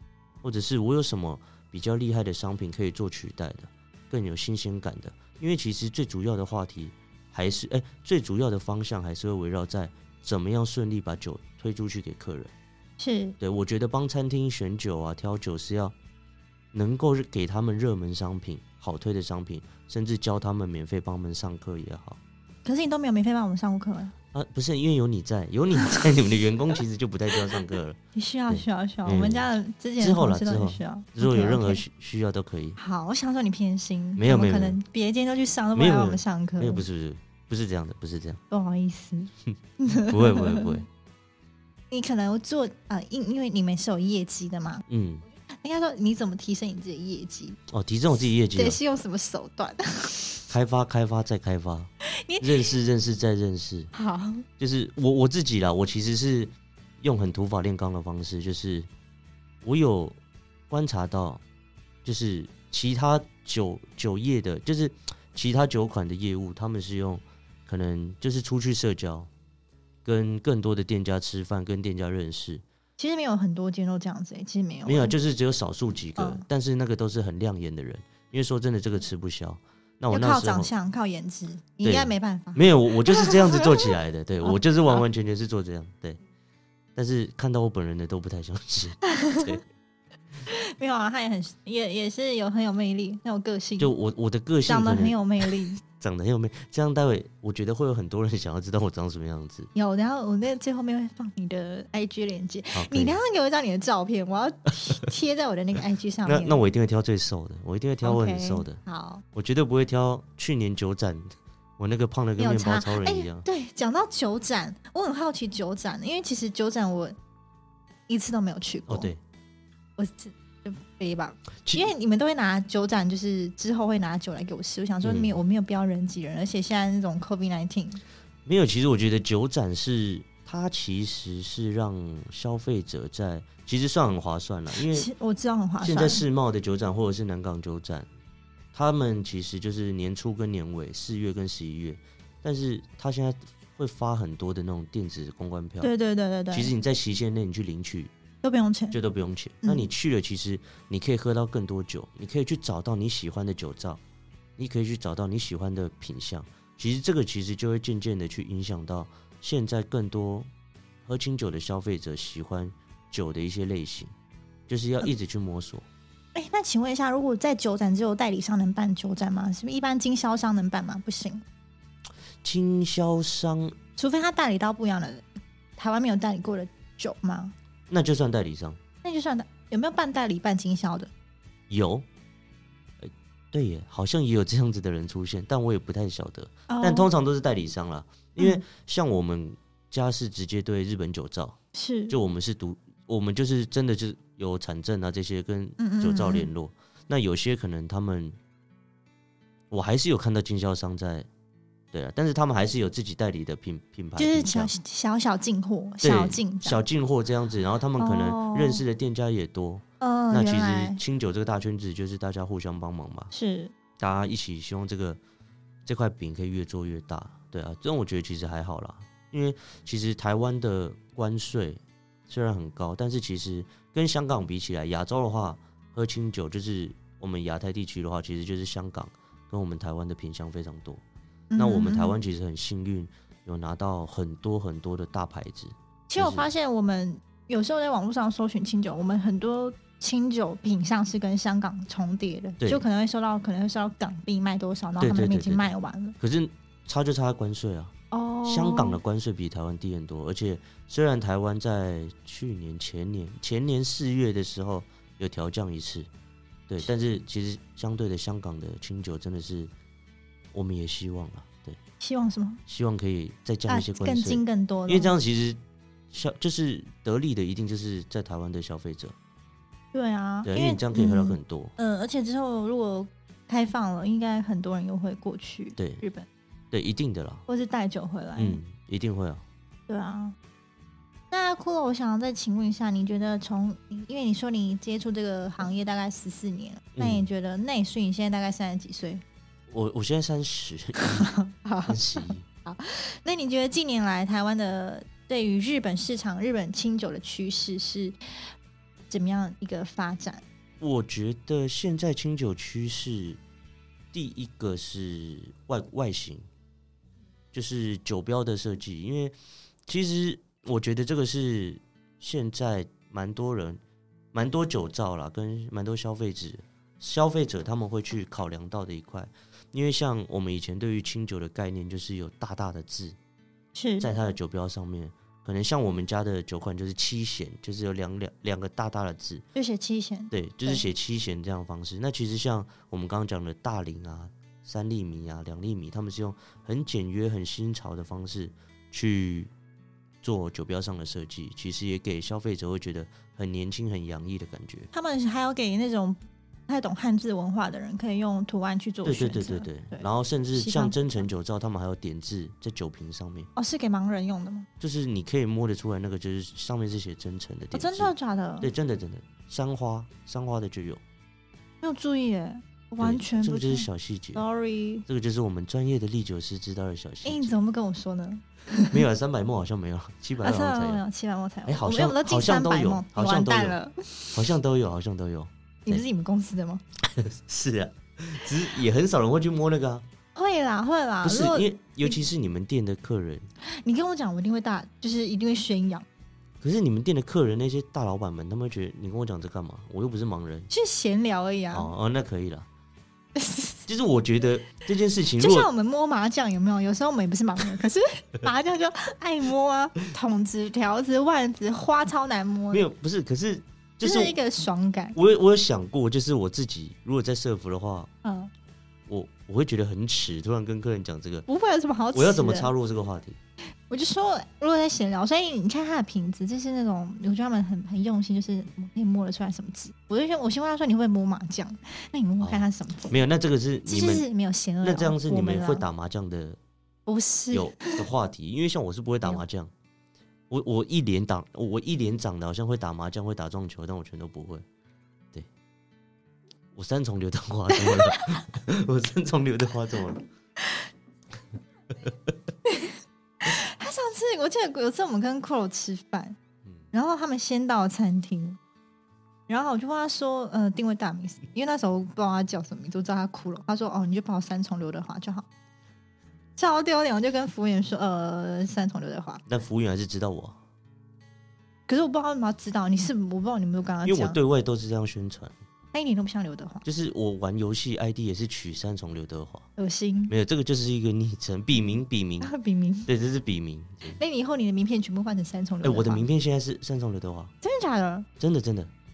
或者是我有什么比较厉害的商品可以做取代的，更有新鲜感的。因为其实最主要的话题还是，哎、最主要的方向还是会围绕在怎么样顺利把酒推出去给客人。是对，我觉得帮餐厅选酒啊、挑酒是要能够给他们热门商品、好推的商品，甚至教他们免费帮他们上课也好。可是你都没有免费帮我们上过课哎，啊，不是，因为有你在，有你在， 你们的员工其实就不太需要上课了。你需要对需要需要，嗯我们家的之前的之后同啦事都之很后需要。如果有 OK，OK 任何需需要都可以。好，我想说你偏心，没有怎么没有可没有能别间都去上都不没来有帮没我有们上课没，有，哎不是不是不是这样的，不是这样，不好意思。不会不会不会。你可能做呃，因因为你们是有业绩的嘛，嗯，应该说你怎么提升你自己的业绩？哦，提升我自己业绩对，了，是用什么手段？ 开发开发再开发你，认识认识再认识。 好，就是我我自己啦，我其实是用很土法炼钢的方式，就是我有观察到，就是其他酒酒业的，就是其他酒款的业务，他们是用可能就是出去社交，跟更多的店家吃饭，跟店家认识。其实没有很多间都这样子、欸，其实没有、没有，啊就是只有少数几个，嗯但是那个都是很亮眼的人。因为说真的，这个吃不消。那我就那靠时候长相，靠颜值，你应对该没办 法。没有，我我就是这样子做起来的。 对我就是完完全全是做这样。对，但是看到我本人的都不太相 信。对，没有啊，他也很也也是有很有魅力，很有个性，就我我的个性长得可能很有魅力。长得很有魅，这样待会我觉得会有很多人想要知道我长什么样子。有，然后我在最后面会放你的 IG 链接，好，可你以等一下给我一张你的照片，我要贴贴在我的那个 IG 上那面。那我一定会挑最瘦的，我一定会挑我很 OK，瘦的，好，我绝对不会挑去年九展我那个胖的没跟有面差哎包超。人一样。对，讲到酒展，我很好奇酒展，因为其实酒展我一次都没有去过。哦，，对，我是就背吧，其哎因为你们都会拿酒展，就是之后会拿酒来给我试。我想说嗯没有，我没有必要人挤人，而且现在那种 COVID nineteen，没有，其实我觉得酒展是它其实是让消费者在其实算很划算了，因为其我知道很划算。现在世贸的酒展或者是南港酒展，他们其实就是年初跟年尾，四月跟十一月，但是他现在会发很多的那种电子公关票，对对对对对，其实你在期限内你去领取都不用钱。这都不用钱。嗯那你去了，其实你可以喝到更多酒，你可以去找到你喜欢的酒造，你可以去找到你喜欢的品相。其实这个其实就会渐渐的去影响到现在更多喝清酒的消费者喜欢酒的一些类型，就是嗯要一直去摸索。哎，那请问一下，如果在酒展只有代理商能办酒展吗？是不是一般经销商能办吗？不行，经销商除非他代理到不一样的台湾没有代理过的酒吗？那就算代理商那就算的，有没有半代理半经销的？有。呃对耶，好像也有这样子的人出现，但我也不太晓得。哦但通常都是代理商啦，因为嗯像我们家是直接对日本酒造，是就我们是独，我们就是真的就是有产证啊这些跟嗯嗯酒造嗯联络。那有些可能他们，我还是有看到经销商在，对啊，但是他们还是有自己代理的品品牌就品是小项，小小进货，对小进这样小进货这样子，然后他们可能哦认识的店家也多。嗯，那其原实来清酒这个大圈子就是大家互相帮忙嘛，是大家一起希望这个这块饼可以越做越大，对啊，这种我觉得其实还好啦，因为其实台湾的关税虽然很高，但是其实跟香港比起来，亚洲的话喝清酒就是我们亚太地区的话，其实就是香港跟我们台湾的品相非常多。那我们台，嗯嗯湾嗯其实很幸运，有拿到很多很多的大牌子，其实就我是发现我们有时候在网络上搜寻清酒，我们很多。清酒品相是跟香港重叠的，对就可能会收到，可能会收到港币卖多少，然后对他们那对边对已经对卖完了。可是差就差在关税啊。哦，香港的关税比台湾低很多，而且虽然台湾在去年、前年、前年四月的时候有调降一次，对，但是其实相对的，香港的清酒真的是，我们也希望啊，对，希望什么？希望可以再降啊一些，关更税，精更多了，因为这样其实消就是得利的一定就是在台湾的消费者，对啊，对，因为你这样可以喝到嗯很多，嗯，而且之后如果开放了，应该很多人又会过去对日本，对，一定的啦，或是带酒回来。嗯，，一定会啊。对啊。那骷髅，我想再请问一下，你觉得从你因为你说你接触这个行业大概十四年了，那嗯你觉得内训你现在大概三十几岁？我我现在三十，好 三，十一， 那你觉得近年来台湾的对于日本市场、日本清酒的趋势是怎么样一个发展？我觉得现在清酒趋势，第一个是外外形，就是酒标的设计。因为其实我觉得这个是现在蛮多人、蛮多酒造啦，跟蛮多消费者、消费者他们会去考量到的一块。因为像我们以前对于清酒的概念，就是有大大的字，是在它的酒标上面，可能像我们家的酒款就是七弦，就是有两两两个大大的字。就写七弦，对，就是对写七弦这样的方式。那其实像我们刚刚讲的大龄啊、三粒米啊、两粒米，他们是用很简约、很新潮的方式去做酒标上的设计，其实也给消费者会觉得很年轻、很洋溢的感觉。他们还有给那种不太懂汉字文化的人，可以用图案去做对对选择。对对对对，然后甚至西像方真诚酒造，他们还有点字在酒瓶上面，哦，是给盲人用的吗？就是你可以摸得出来，那个就是上面是写真诚的哦，点字。真的假的？对，真的真的，山花山花的就有。没有注意耶，对完全这不个就是是。小细节， Sorry，这个就是我们专业的历酒师知道的小细哎、节。你怎么不跟我说呢？没有啊三百梦好像没有，七百啊，梦三好像百才有，梦，七百梦才有。哎好我们像我们都进好像三都百有梦，好你像完都蛋有了。好像都有，好像都有。你不对是你们公司的吗？是啊，只是也很少人会去摸那个啊。会啦，会啦。不是啊如，果因为尤其是你们店的客人，你跟我讲，我一定会大，就是一定会宣扬。可是你们店的客人那些大老板们，他们会觉得你跟我讲这干嘛？我又不是盲人。就是闲聊而已啊。 哦哦，那可以了。其实我觉得这件事情，就如像果我们摸麻将有没有？有时候我们也不是盲人， 可是麻将就爱摸啊，筒子、条子、腕子、花超难摸没的，有不是，可是就就是是一个爽感。我有我有想过，就是我自己如果在社服的话，嗯，我我会觉得很耻，突然跟客人讲这个，不会有什么好。啊我要怎么插？入这个话题？我就说，如果在闲聊，所以你看他的瓶子，就是那种我觉得他们很很用心，就是我可以摸得出来什么字。我就先我先问他说你会不会摸麻将，那你摸摸看他什么字。没有，那这个是这哦你就们是没有嫌恶。那这样是你嗯我们啦会？打麻将的不是，有的话题，因为像我是不会打没有麻将，我我一脸打我一脸长得好像会打麻将会打撞球，但我全都不会。对，我三重刘德华怎么了？ 我三重刘德华怎么了？他上次我记得有次我们跟 Crow 吃饭，嗯然后他们先到餐厅，然后我就问他说：“呃，定位大名是，因为那时候我不知道他叫什么名字，我知道他哭了。”他说：“哦，你就报三重刘德华就好。”超丢脸！我就跟服务员说：“呃，三重刘德华。但服务员还是知道我啊，”可是我不知道他们要知道你是，我不知道你有没有跟他因为我讲，对外都是这样宣传，他一点都不像刘德华，就是我玩游戏 ID 也是取三重刘德华，恶心，没有这个就是一个昵称，笔名 笔名，笔名。对，这是 笔名。对那哎你以后你的名片全部换成三重哎、刘德华？我的名片现在是三重刘德华，真的假的？真的真的，